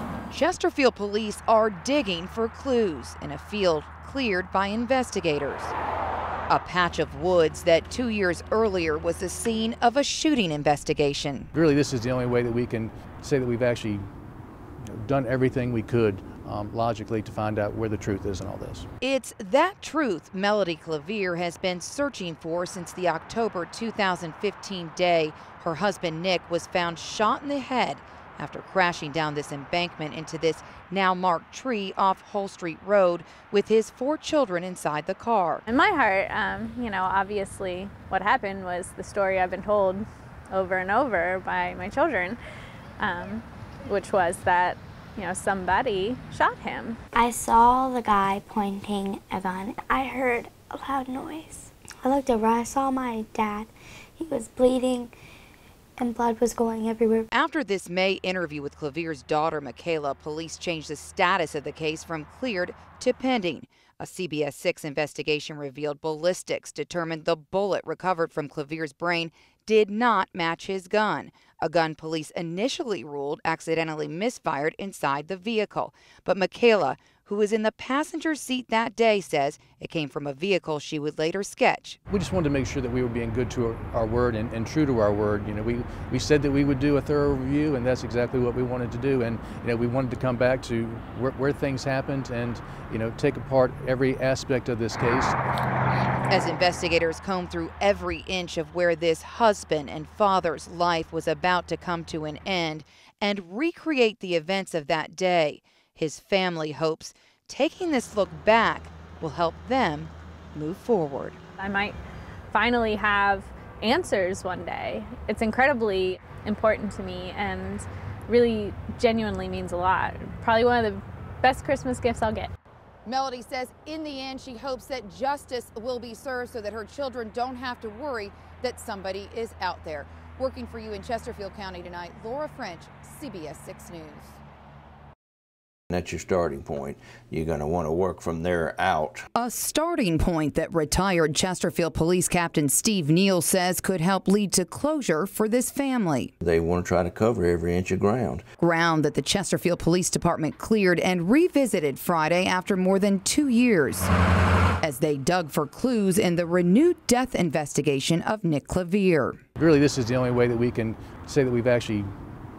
Chesterfield police are digging for clues in a field cleared by investigators. A patch of woods that two years earlier was the scene of a shooting investigation. Really, this is the only way that we can say that we've actually you know, done everything we could um, logically to find out where the truth is in all this. It's that truth Melody Clavier has been searching for since the October 2015 day her husband Nick was found shot in the head after crashing down this embankment into this now marked tree off Hull Street Road with his four children inside the car. In my heart, um, you know, obviously what happened was the story I've been told over and over by my children, um, which was that, you know, somebody shot him. I saw the guy pointing a gun. I heard a loud noise. I looked over, I saw my dad. He was bleeding and blood was going everywhere. After this May interview with Clavier's daughter, Michaela, police changed the status of the case from cleared to pending. A CBS 6 investigation revealed ballistics determined the bullet recovered from Clavier's brain did not match his gun, a gun police initially ruled accidentally misfired inside the vehicle. But Michaela, who was in the passenger seat that day, says it came from a vehicle she would later sketch. We just wanted to make sure that we were being good to our, word and, and, true to our word. You know, we, we said that we would do a thorough review, and that's exactly what we wanted to do. And you know, we wanted to come back to where, where things happened and you know take apart every aspect of this case. As investigators comb through every inch of where this husband and father's life was about to come to an end and recreate the events of that day. His family hopes taking this look back will help them move forward. I might finally have answers one day. It's incredibly important to me and really genuinely means a lot. Probably one of the best Christmas gifts I'll get. Melody says in the end, she hopes that justice will be served so that her children don't have to worry that somebody is out there. Working for you in Chesterfield County tonight, Laura French, CBS 6 News. That's your starting point. You're going to want to work from there out. A starting point that retired Chesterfield Police Captain Steve Neal says could help lead to closure for this family. They want to try to cover every inch of ground. Ground that the Chesterfield Police Department cleared and revisited Friday after more than two years as they dug for clues in the renewed death investigation of Nick Clavier. Really, this is the only way that we can say that we've actually